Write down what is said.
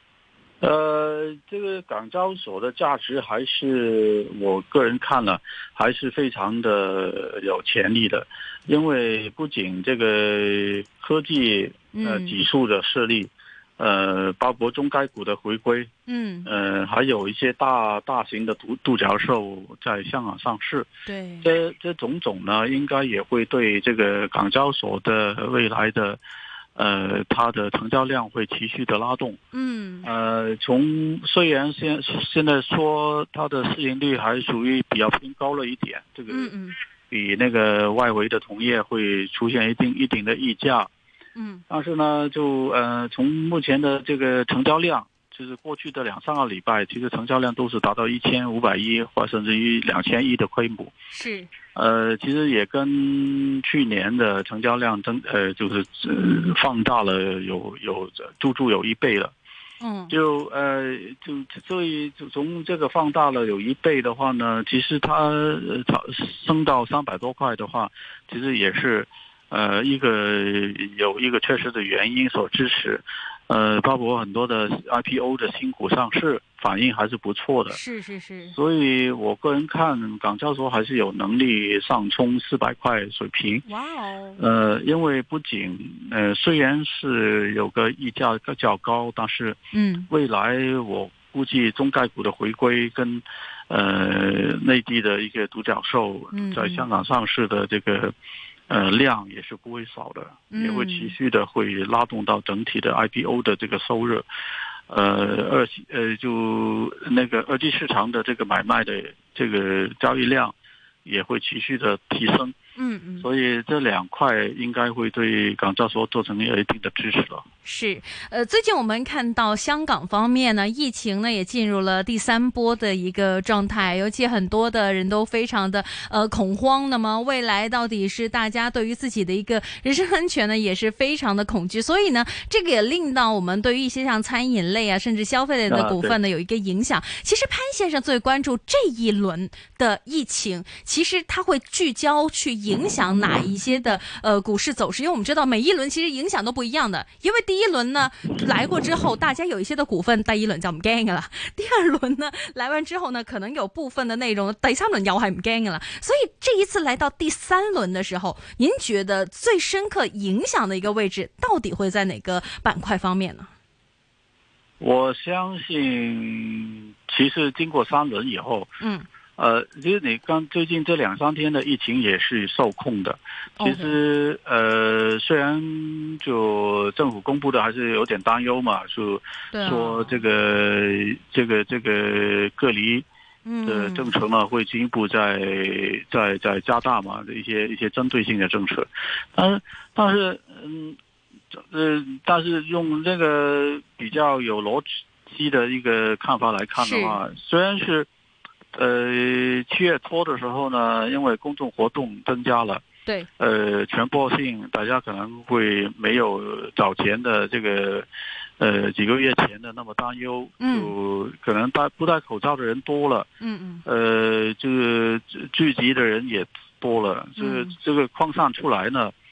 呃，这个港交所的价值还是我个人看了，还是非常的有潜力的，因为不仅这个科技呃嗯指数的设立，呃，包括中概股的回归，嗯，呃，还有一些大大型的独独角兽在香港上市，对，这这种种呢，应该也会对这个港交所的未来的。呃，它的成交量会持续的拉动。嗯，呃，从虽然现现在说它的市盈率还属于比较偏高了一点，这个嗯比那个外围的同业会出现一定一定的溢价。嗯，但是呢，就呃，从目前的这个成交量，就是过去的两三个礼拜，其实成交量都是达到一千五百亿或甚至于两千亿的规模。是。呃，其实也跟去年的成交量增，呃，就是呃放大了有有呃足足有一倍了。嗯，就呃就所以就从这个放大了有一倍的话呢，其实它呃它升到三百多块的话，其实也是呃一个有一个确实的原因所支持。呃，包括很多的 IPO 的新股上市反应还是不错的，是是是。所以我个人看，港交所还是有能力上冲四百块水平。哇哦！呃，因为不仅呃虽然是有个溢价较高，但是嗯，未来我估计中概股的回归跟呃内地的一些独角兽在香港上市的这个。呃，量也是不会少的，也会持续的会拉动到整体的 IPO 的这个收入，呃，二呃就那个二级市场的这个买卖的这个交易量也会持续的提升。嗯嗯，所以这两块应该会对港交所做成有一定的支持了。是，呃，最近我们看到香港方面呢，疫情呢也进入了第三波的一个状态，尤其很多的人都非常的呃恐慌。那么未来到底是大家对于自己的一个人身安全呢，也是非常的恐惧。所以呢，这个也令到我们对于一些像餐饮类啊，甚至消费类的股份呢、啊、有一个影响。其实潘先生最关注这一轮的疫情，其实他会聚焦去影响哪一些的呃股市走势，因为我们知道每一轮其实影响都不一样的，因为第第一轮呢来过之后，大家有一些的股份，第一輪就唔驚噶啦。 第二輪呢來完之後呢，可能有部分的內容，第三輪又係唔驚噶啦。所以這一次來到第三輪的時候，您覺得最深刻影響的一個位置，到底會在哪個板塊方面呢？我相信，其實經過三輪以後，嗯，呃，其实你刚最近这两三天的疫情也是受控的。其哦实呃，虽然就政府公布的还是有点担忧嘛，说对啊说这个这个这个隔离的嗯呃政策呢会进一步在在在加大嘛一些一些针对性的政策，但是但是嗯呃但是用这个比较有逻辑的一个看法来看的话，虽然是呃七月初的时候呢，因为公众活动增加了。对，呃，传播性，大家可能会没有早前的这个，呃，几个月前的那么担忧，嗯就可能戴不戴口罩的人多了，嗯嗯，呃，这个聚聚集的人也多了，这个嗯这个扩散出来呢，